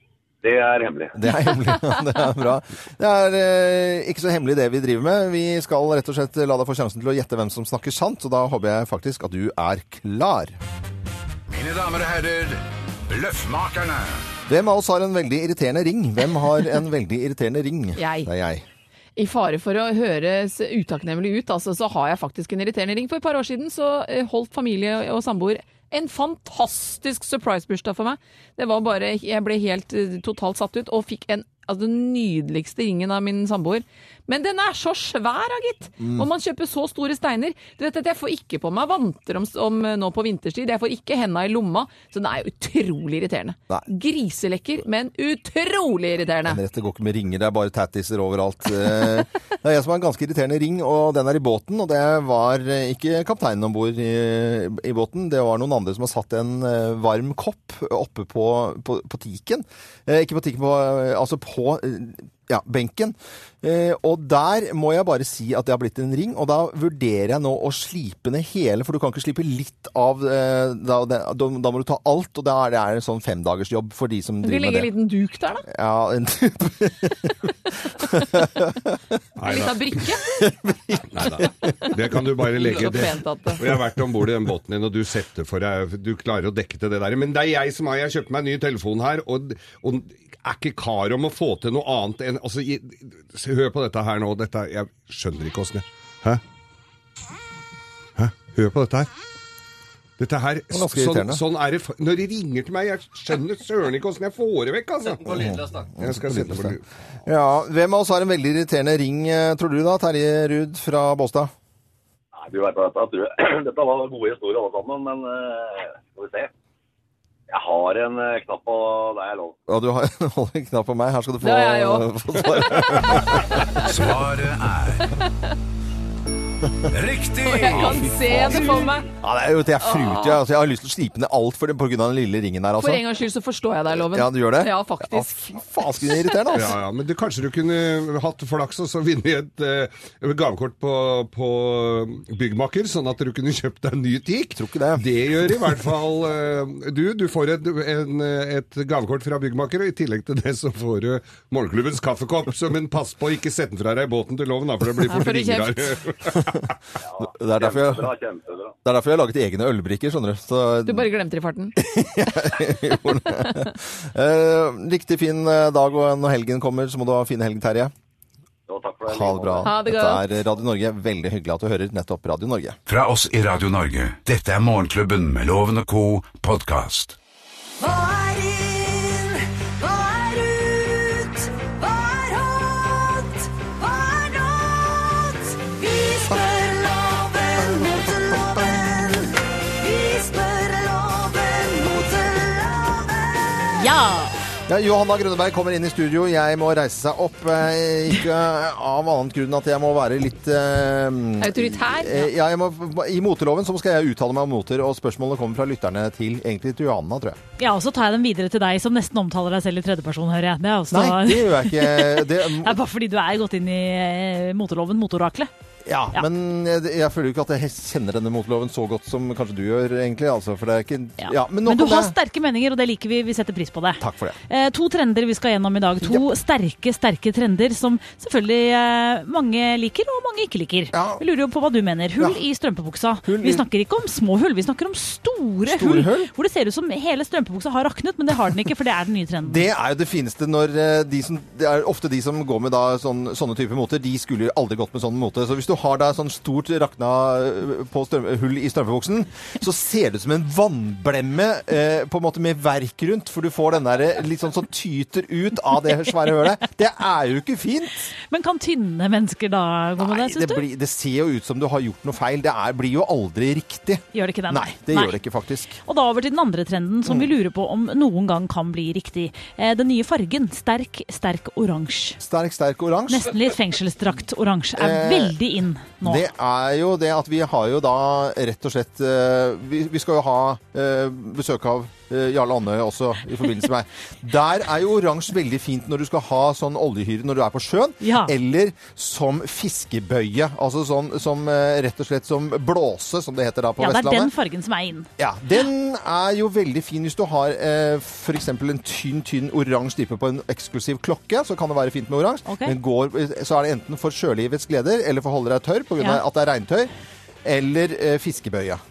Det er hemmelig. Det er hemmelig. Ja, det er bra. Det er eh, ikke så hemmelig det vi driver med. Vi skal rett og slett la deg få sjansen til å gjette hvem som snakker sant, og da håper jeg faktisk at du er klar. Mine damer og herrer, Bløffmakerne. Hvem av oss har en veldig irriterende ring? Hvem har en veldig irriterende ring? Jeg. Det er jeg. I fare for å høres utakknemlig ut, altså, så har jeg faktisk en irriterende ring. For et par år siden så eh, holdt familie og samboer En fantastisk surprise-bursdag for meg. Det var bare, Jeg ble helt eh, totalt satt ut, og fikk en altså, den nydeligste ringen av min samboer. Men den er så svær, da, gitt! Mm. Og man kjøper så store steiner. Du vet at Jeg får ikke på meg vanter om, om eh, nå på vinterstid. Jeg får ikke henda i lomma. Så den er jo utrolig irriterende. Nei. Griselekker, men utrolig irriterende. Men det går ikke med ringer, det er bare tattiser overalt. Eh, Det er jeg som har en ganske irriterende ring, og den er i båten. Og det var eh, ikke kapteinen om bord i, i båten, det var noen andre som har satt en varm kopp oppe på, på, på tiken. Eh, Ikke på tiken, på, altså på eh, ja, benken. Eh, og der må jeg bare si at det har blitt en ring, og da vurderer jeg nå å slipe ned hele, for du kan ikke slipe litt av eh, da, da, da må du ta alt, og da er det er en sånn femdagersjobb for de som driver med det. Du legger en liten duk der, da? Ja, en duk. En av brikke? Nei da. Det kan du bare legge. Det. det- jeg har vært om bord i den båten din, og du setter for deg Du klarer å dekke til det der. Men det er jeg som har Jeg kjøpte meg en ny telefon her, og, og er ikke kar om å få til noe annet enn altså, i- Hør på dette her nå. Dette, jeg skjønner ikke åssen jeg Hæ? Hæ? Hør på dette her. Dette her, er sånn, sånn er det Når de ringer til meg, jeg skjønner søren ikke åssen jeg får det vekk, altså. Jeg skal sette på. Ja, Hvem av oss har en veldig irriterende ring, eh, tror du da? Terje Ruud fra Båstad? Nei, du vet dette, tror- dette var gode historier alle sammen, men uh, skal vi se. Jeg har en eh, knapp på deg, jeg lov. Ja, du har holder en knapp på meg. Her skal du få, Det har jeg også. få svaret. Svaret er Riktig! Jeg kan se det for meg. Ja, det er jo det jeg fruter. Jeg, altså, jeg har lyst til å slipe ned alt for det, på grunn av den lille ringen der, For altså. en gangs skyld så forstår jeg deg, Loven. Ja, du gjør det? Ja, Ja, faktisk. fy fasken irriterende, altså. Ja, ja, men du, kanskje du kunne hatt flaks og så vunnet et uh, gavekort på, på Byggmaker, sånn at du kunne kjøpt deg en ny teak. Tror ikke det. Det gjør i hvert fall uh, du. Du får et, en, et gavekort fra Byggmaker, og i tillegg til det så får du Morgenklubbens kaffekopp. Så, men pass på å ikke sette den fra deg i båten til loven, da, for det blir Ja, fort får Det er derfor jeg, Kjempebra, kjempebra. det er derfor jeg har laget egne ølbrikker, skjønner du. Så, Du bare glemte det i farten. eh, riktig fin eh, dag, og når helgen kommer, så må du ha fin helg, Terje. Jo, takk for det. Ha det bra. Ha det Dette er Radio Norge. Veldig hyggelig at du hører nettopp Radio Norge. Fra oss i Radio Norge. Dette er Morgenklubben med Loven og co. podkast. Hva er Ja, Johanna Grønneberg kommer inn i studio. Jeg må reise seg opp. Eh, ikke av annet grunn at jeg må være litt eh, Autoritær. eh, Ja, jeg må, I moteloven så skal jeg uttale meg om moter, og spørsmålene kommer fra lytterne til egentlig til Johanna, tror jeg. Ja, og så tar jeg dem videre til deg, som nesten omtaler deg selv i tredjeperson, hører jeg. Det er, også, Nei, det gjør jeg ikke. Det, det er bare fordi du er gått inn i eh, moteloven, motoraklet. Ja, Ja. men jeg, jeg føler jo ikke at jeg kjenner denne moteloven så godt som kanskje du gjør, egentlig. Altså, for det er ikke Ja. ja, men, Men du har det. sterke meninger, og det liker vi. Vi setter pris på det. Takk for det. Eh, to trender vi skal gjennom i dag. To sterke, sterke trender som selvfølgelig eh, mange liker, og mange ikke liker. Vi lurer jo på hva du mener. Hull i strømpebuksa. Hull i- Vi snakker ikke om små hull, vi snakker om store, Store hull? Hvor det ser ut som hele strømpebuksa har raknet, men det har den ikke, for det er den nye trenden. Det er jo det fineste når eh, de som Det er ofte de som går med da sånn, sånne typer moter, de skulle jo aldri gått med sånn mote. Så hvis du har da sånn stort rakna eh, på strøm, hull i strømpebuksen, så ser det ut som en vannblemme eh, på en måte med verk rundt, for du får den der eh, litt sånn som tyter ut av det svære hølet. Det er jo ikke fint! Men kan tynne mennesker da gå med Nei, det, det, syns du? blir, det ser jo ut som du har gjort noe feil. Det er, blir jo aldri riktig. Gjør det ikke det? Nei, det gjør det ikke faktisk. Og da over til den andre trenden, som Mm. vi lurer på om noen gang kan bli riktig. Eh, den nye fargen, sterk, sterk oransje. Sterk, sterk oransje. Nesten litt fengselsdrakt-oransje. Er Eh, veldig in nå. Det er jo det at vi har jo da rett og slett eh, Vi, vi skal jo ha eh, besøk av eh, Jarle Andøy også i forbindelse med Der er jo oransje veldig fint når du skal ha sånn oljehyre når du er på sjøen, Ja. eller som fiskebøye. Altså sånn som rett og slett som blåse, som det heter da på Vestlandet. ja, det er Vestlandet. den fargen som er inn. Ja, Den er jo veldig fin hvis du har eh, f.eks. en tynn tynn oransje stripe på en eksklusiv klokke. Så kan det være fint med oransje. Okay. Men går, så er det enten for sjølivets gleder eller for å holde deg tørr pga. Ja. at det er regntøy. Eller eh, fiskebøye.